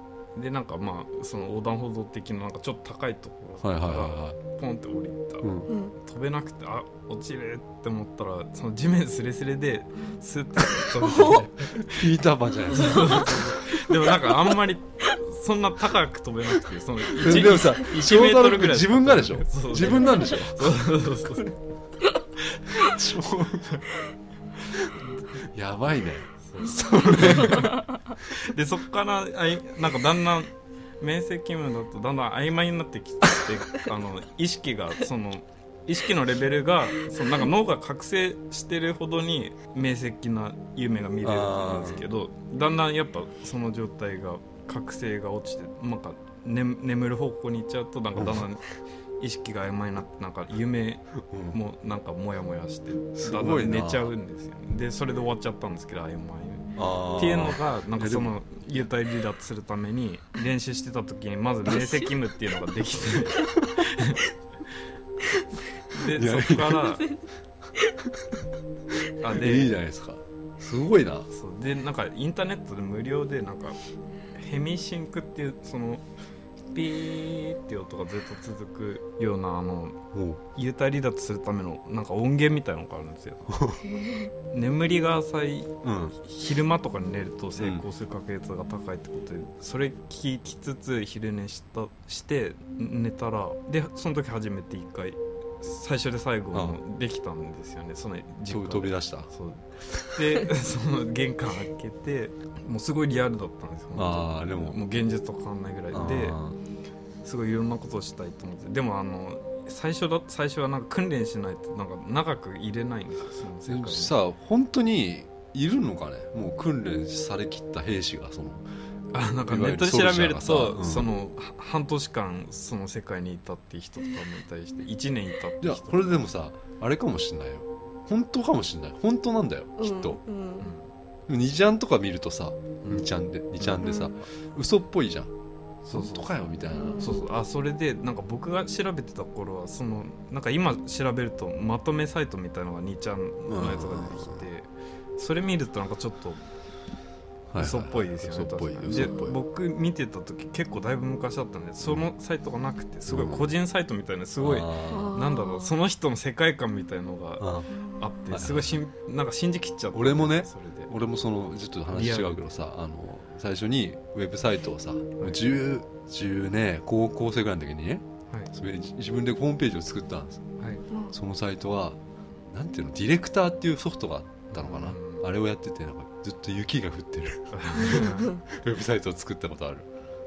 でなんかまあその横断歩道的ななんかちょっと高いとこうんはろいはいかはらいはいポンって降りた、うんうん飛べなくてあ落ちるって思ったらその地面すれすれでスッと飛べてピーターパンじゃないですかでもなんかあんまりそんな高く飛べなくてその 1, でもさ1メートルぐらい自分がでしょそう自分なんでしょそうそうそうそうやばいねでそっからあいなんかだんだん面積務だとだんだん曖昧になってき てあの意識がその意識のレベルがそのなんか脳が覚醒してるほどに明晰な夢が見れると思うんですけどだんだんやっぱその状態が覚醒が落ちてなんか、ね、眠る方向に行っちゃうとなんかだんだん意識が曖昧になってなんか夢うんもなんかモヤモヤしてすだんだごいんな寝ちゃうんですよねでそれで終わっちゃったんですけど曖昧に。あーっていうのがなんかいやでそもの幽体離脱するために練習してた時にまず明晰夢っていうのがで きていやでそこ からあいいじでゃないですかすごいなそうでなんかインターネットで無料でなんかヘミシンクっていうそのピーっていう音がずっと続くようなあのおう幽体離脱するためのなんか音源みたいなのがあるん ですよ眠りが浅いうん昼間とかに寝ると成功する確率が高いってことで、それ聞きつつ昼寝したして寝たらでその時初めて一回最初で最後のできたんですよねその時そう間飛び出したそうで その玄関開けてもうすごいリアルだったんですよ本当にあーでももう現実と変わんないぐらいであすごいいろんなことをしたいと思ってでもあの最初だ最初はなんか訓練しないとなんか長く入れないんですよその世ー界でもにさ本当にいるのかねもう訓練されきった兵士がそのあなんかいわネゆるットで調べるソルジャーと、がさうんそのは半年間その世界にいたっていう人とかもいたりして1年いたってじいゃうあ人これでもさあれかもしんないよ本当かもしんない本当なんだよきっと、うんうん二ちゃんとか見るとさ二ちゃんで二ちゃんでさ、うん嘘っぽいじゃんそう本そ当うかよみたいな、うんそうそうあそれでなんか僕が調べてた頃はそのなんか今調べるとまとめサイトみたいなのが2ちゃんのやつが出てきてそれ見るとなんかちょっとはは嘘っぽいですよね、嘘っぽい確かに嘘っぽいで僕見てた時結構だいぶ昔だったんでそのサイトがなくてすごい個人サイトみたいなすごい、あーーなんだろうその人の世界観みたいのがあーあはっいはいてすごいしんなんか信じきっちゃった俺もねそれで俺もそのちょっと話違うけどさあの最初にウェブサイトをさ10 10ね高校生ぐらいの時にねそれ自分でホームページを作ったんですはいはいうんそのサイトはなんていうのディレクターっていうソフトがあったのかなうんあれをやっててなんかずっと雪が降ってる ウェブサイトを作ったことある、